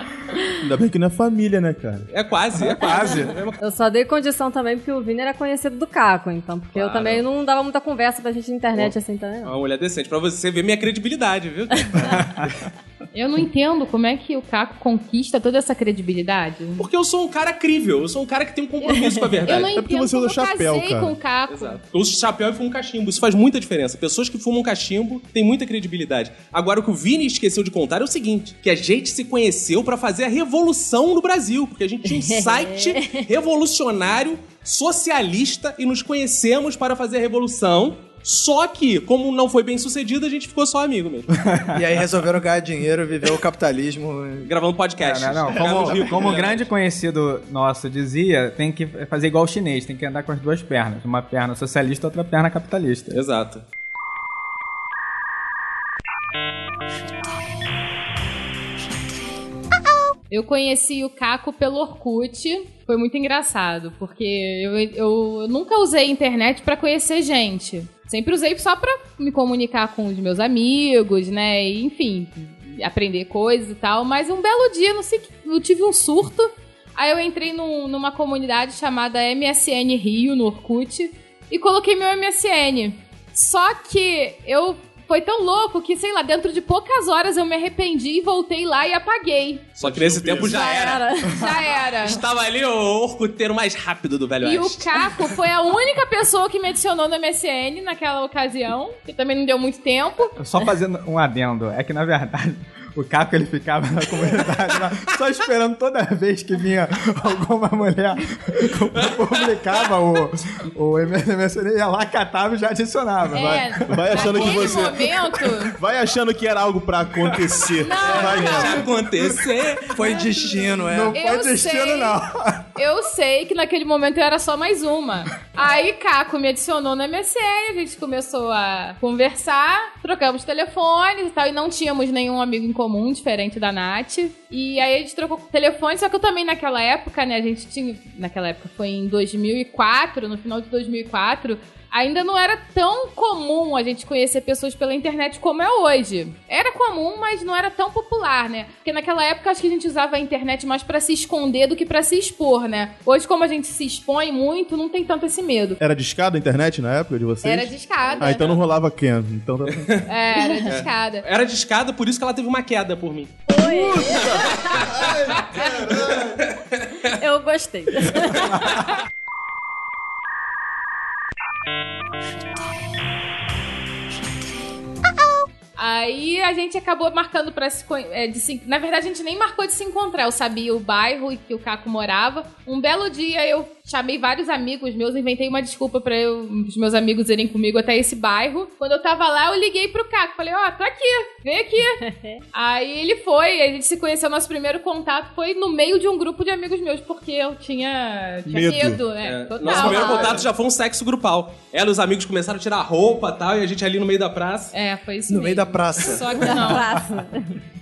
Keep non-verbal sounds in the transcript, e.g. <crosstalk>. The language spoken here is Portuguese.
Ainda bem que não é família, né, cara? É quase, é quase. Eu só dei condição também porque o Vini era conhecido do Caco, então. Porque eu Claro. também não dava muita conversa pra gente na internet assim também. É não. Uma mulher decente, pra você ver minha credibilidade, viu? Ah. Eu não entendo como é que o Caco conquista toda essa credibilidade. Porque eu sou um cara crível, eu sou um cara que tem um compromisso com a Eu verdade. não É porque entendo você usa como eu chapéu, casei cara. com o Caco. Exato. Eu uso chapéu e fumo cachimbo, isso faz muita diferença. Pessoas que fumam cachimbo têm muita credibilidade. Agora, o que o Vini esqueceu de contar é o seguinte: que a gente se conheceu pra fazer a revolução no Brasil, porque a gente tinha um <laughs> site revolucionário, socialista, e nos conhecemos para fazer a revolução. Só que, como não foi bem sucedido, a gente ficou só amigo <laughs> mesmo. E aí resolveram ganhar dinheiro, viver o capitalismo. e- Gravando podcast. Não, não, Ficamos Como, ricos, como um né? grande conhecido nosso dizia, tem que fazer igual o chinês, tem que andar com as duas pernas. Uma perna socialista, outra perna capitalista. Exato. Eu conheci o Caco pelo Orkut. Foi muito engraçado, porque eu, eu nunca usei internet pra conhecer gente. Sempre usei só pra me comunicar com os meus amigos, né? E, enfim, aprender coisas e tal. Mas um belo dia, não sei, que- eu tive um surto. Aí eu entrei num- numa comunidade chamada MSN Rio, no Orkut, e coloquei meu MSN. Só que eu. Foi tão louco que, sei lá, dentro de poucas horas eu me arrependi e voltei lá e apaguei. Só que nesse tempo já era. Já era. Estava ali o orcuteiro mais rápido do Velho E o Oeste. Caco foi a única pessoa que me adicionou no MSN naquela ocasião, que também não deu muito tempo. Só fazendo um adendo, é que na verdade o Caco ele ficava na comunidade lá, só esperando toda vez que vinha alguma mulher publicava o, o MSN, ele ia lá, catava e já adicionava. É, Vai achando que naquele você- momento. Vai achando que era algo pra acontecer. Não, Vai nessa. Já acontecer. Foi destino, é. Não foi Eu destino, sei. não. Eu sei que naquele momento eu era só mais uma. Aí Caco me adicionou no MSN, a gente começou a conversar, trocamos telefones e tal, e não tínhamos nenhum amigo em comum, diferente da Nath. E aí a gente trocou telefone, só que eu também naquela época, né, a gente tinha... Naquela época foi em 2004, no final de 2004... Ainda não era tão comum a gente conhecer pessoas pela internet como é hoje. Era comum, mas não era tão popular, né? Porque naquela época acho que a gente usava a internet mais pra se esconder do que pra se expor, né? Hoje, como a gente se expõe muito, não tem tanto esse medo. Era discada a internet na época de vocês? Era de escada. Ah, então não rolava Ken. Então tá... É, <laughs> era de escada. Era de escada, por isso que ela teve uma queda por mim. Eu gostei. Aí a gente acabou marcando pra se. con- é, de se- na verdade, a gente nem marcou de se encontrar. Eu sabia o bairro e que o Caco morava. Um belo dia eu chamei vários amigos meus, inventei uma desculpa pra eu- os meus amigos irem comigo até esse bairro. Quando eu tava lá, eu liguei pro Caco. Falei: Ó, tô aqui, vem aqui. Aí ele foi, a gente se conheceu. Nosso primeiro contato foi no meio de um grupo de amigos meus, porque eu tinha, tinha Medo. medo. né? Total. É, Nosso primeiro claro. contato já foi um sexo grupal. Ela e os amigos começaram a tirar a roupa e tal, e a gente ali no meio da praça. É, foi isso. No meio da mesmo. praça. Só que <laughs> não. <laughs> Praça.